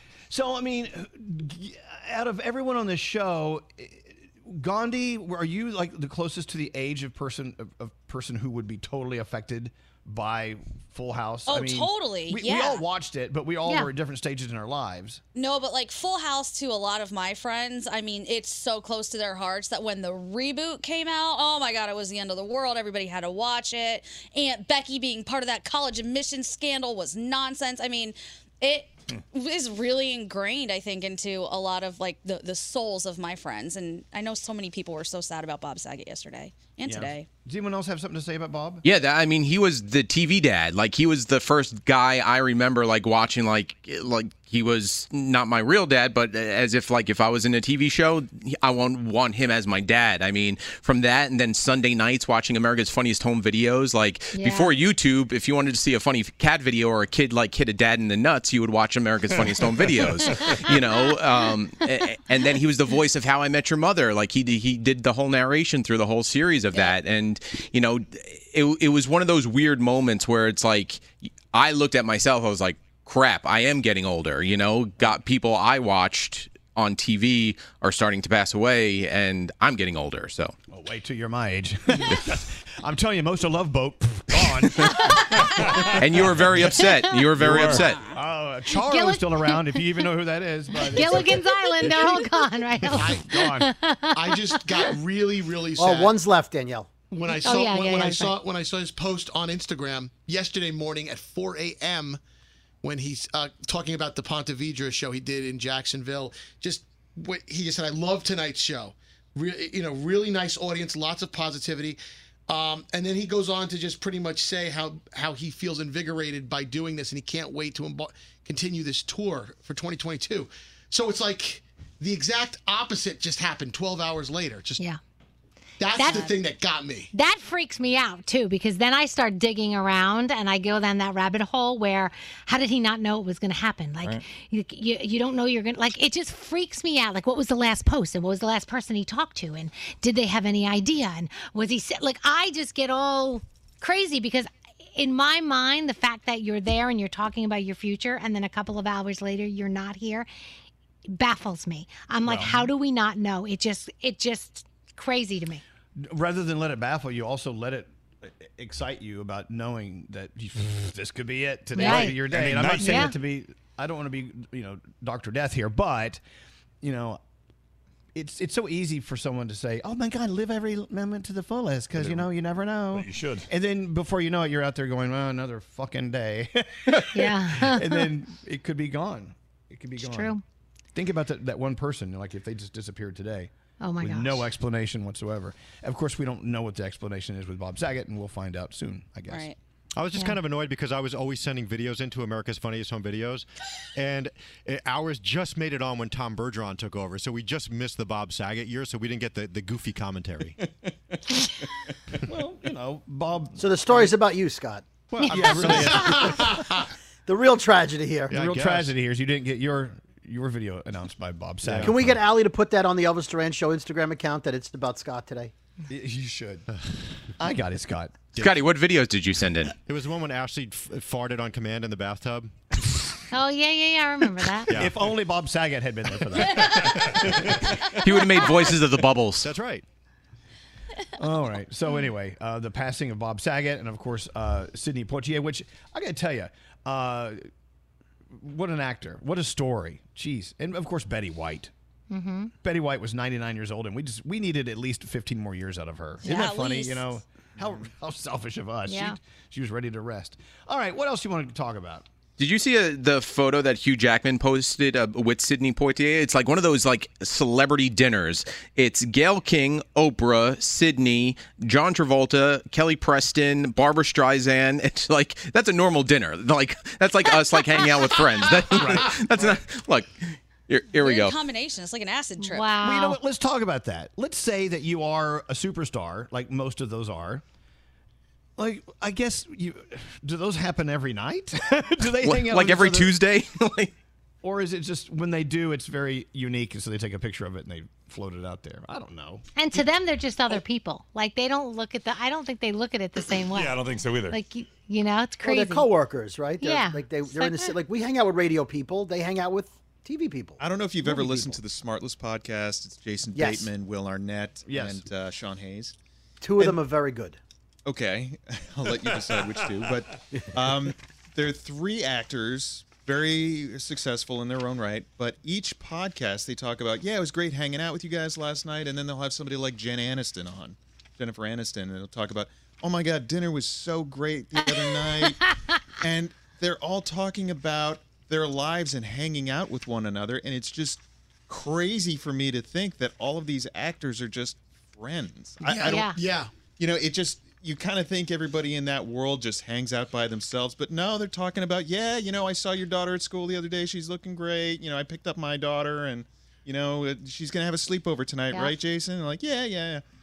So I mean, uh, out of everyone on this show, uh, Gandhi, are you like the closest to the age of person of, of person who would be totally affected by Full House? Oh, totally, We, we yeah. all watched it, but we all Yeah. were at different stages in our lives. No, but like Full House to a lot of my friends, I mean, it's so close to their hearts that when the reboot came out, oh my God, it was the end of the world. Everybody had to watch it. Aunt Becky being part of that college admissions scandal was nonsense. I mean, it Hmm. is really ingrained, I think, into a lot of like the, the souls of my friends. And I know so many people were so sad about Bob Saget yesterday and today. Does anyone else have something to say about Bob? yeah, that, I mean, he was the TV dad. Like, he was the first guy I remember, like, watching, like, like he was not my real dad, but as if, like, if I was in a TV show, I won't want him as my dad. I mean, from that and then Sunday nights watching America's Funniest Home Videos, like, before YouTube, if you wanted to see a funny cat video or a kid, like, hit a dad in the nuts, you would watch America's Funniest Home Videos, you know? Um, a- and then he was the voice of How I Met Your Mother. Like, he, he did the whole narration through the whole series of that. And, you know, it, it was one of those weird moments where it's like, I looked at myself. I was like, crap, I am getting older. You know, got people I watched on TV are starting to pass away, and I'm getting older. So Oh, wait till you're my age. I'm telling you, most of Love Boat pff, gone. and you were very upset. You were very You were. upset. Uh, Charo Gilli- is still around, if you even know who that is. But it's Gilligan's Island, they're all gone, right? gone. I just got really, really sad. Oh, one's left, Danielle. when I Oh, saw yeah, when, yeah, when yeah, I that's saw when I saw his post on Instagram yesterday morning at 4 a.m. when he's uh, talking about the Pontevedra show he did in Jacksonville. Just what he just said, I love tonight's show. Re- you know, really nice audience, lots of positivity. Um, and then he goes on to just pretty much say how how he feels invigorated by doing this, and he can't wait to embar- continue this tour for 2022. So it's like the exact opposite just happened 12 hours later. Just Yeah. that's That- the thing that got me. that freaks me out too because then I start digging around and I go down that rabbit hole where how did he not know it was going to happen? Like you, you you don't know you're going to like it just freaks me out. Like what was the last post and what was the last person he talked to and did they have any idea and was he sa- like I just get all crazy because in my mind the fact that you're there and you're talking about your future and then a couple of hours later you're not here baffles me. I'm like how do we not know? It just it just crazy to me. Rather than let it baffle you, also let it excite you about knowing that you, this could be it today, Right. could be your day. And I'm not Nice. saying Yeah. it to be. I don't want to be, you know, Doctor Death here, but you know. It's, it's so easy for someone to say, "Oh my God, live every moment to the fullest," because you know you never know. But you should. And then before you know it, you're out there going, "Well, another fucking day," Yeah. and then it could be gone. It could be gone. True. Think about that, that one person. Like if they just disappeared today. Oh, my with gosh. No explanation whatsoever. Of course, we don't know what the explanation is with Bob Saget, and we'll find out soon. I guess. Right. I was just kind of annoyed because I was always sending videos into America's Funniest Home Videos, and uh, ours just made it on when Tom Bergeron took over. So we just missed the Bob Saget year, so we didn't get the, the goofy commentary. Well, you know, Bob. So the story's about you, Scott. Well, yeah, it really is. The real tragedy here. the I real guess. tragedy here is you didn't get your your video announced by Bob Saget. Can we get Allie to put that on the Elvis Duran Show Instagram account that it's about Scott today? Oh, You should. I got it, Scott. Scotty, what videos did you send in? it was the one when Ashley f- farted on command in the bathtub. Oh yeah, yeah, yeah. I remember that. Yeah. If only Bob Saget had been there for that. He would have made voices of the bubbles. That's right. All right. So anyway, uh, the passing of Bob Saget and of course uh, Sidney Poitier, which I got to tell you, uh, what an actor! What a story! Jeez, and of course Betty White. Mm-hmm. Betty White was 99 years old, and we just we needed at least 15 more years out of her. Isn't Yeah, that at funny? least. You know how how selfish of us. Yeah. She, she was ready to rest. All right. What else you want to talk about? Did you see uh the photo that Hugh Jackman posted uh, with Sidney Poitier? It's like one of those like celebrity dinners. It's Gail King, Oprah, Sidney, John Travolta, Kelly Preston, Barbara Streisand. It's like that's a normal dinner. Like that's like us like hanging out with friends. That, That's not look. Here, here we Weird go. combination. It's like an acid trip. Wow. Uh, Well, you know what? Let's talk about that. Let's say that you are a superstar, like most of those are. Like, I guess you do those happen every night? do they hang Like, out like with every each other? Tuesday. like, or is it just when they do? It's very unique, and so they take a picture of it and they float it out there. I don't know. And to them, they're just other people. Like they don't look at the. I don't think they look at it the same way. Yeah, I don't think so either. Like you, you know, it's Well, crazy. they're coworkers, right? They're, Yeah. Like they, It's they're in the like, si- eh. like we hang out with radio people. They hang out with TV people. I don't know if you've ever listened to the Smartless podcast. It's Jason Yes. Bateman, Will Arnett, Yes. and uh, Sean Hayes. Two of them are very good. Okay, I'll let you decide which two. But um, there are three actors, very successful in their own right. But each podcast they talk about, yeah, it was great hanging out with you guys last night, and then they'll have somebody like Jen Aniston on, Jennifer Aniston, and they'll talk about, oh my God, dinner was so great the other night, and they're all talking about their lives and hanging out with one another, and it's just crazy for me to think that all of these actors are just friends. I, I don't Yeah. Yeah. you know, it just you kind of think everybody in that world just hangs out by themselves, but no, they're talking about, yeah, you know, I saw your daughter at school the other day. She's looking great. You know, I picked up my daughter and you know, uh, she's going to have a sleepover tonight, Yeah. right, Jason? And like, yeah, yeah, yeah.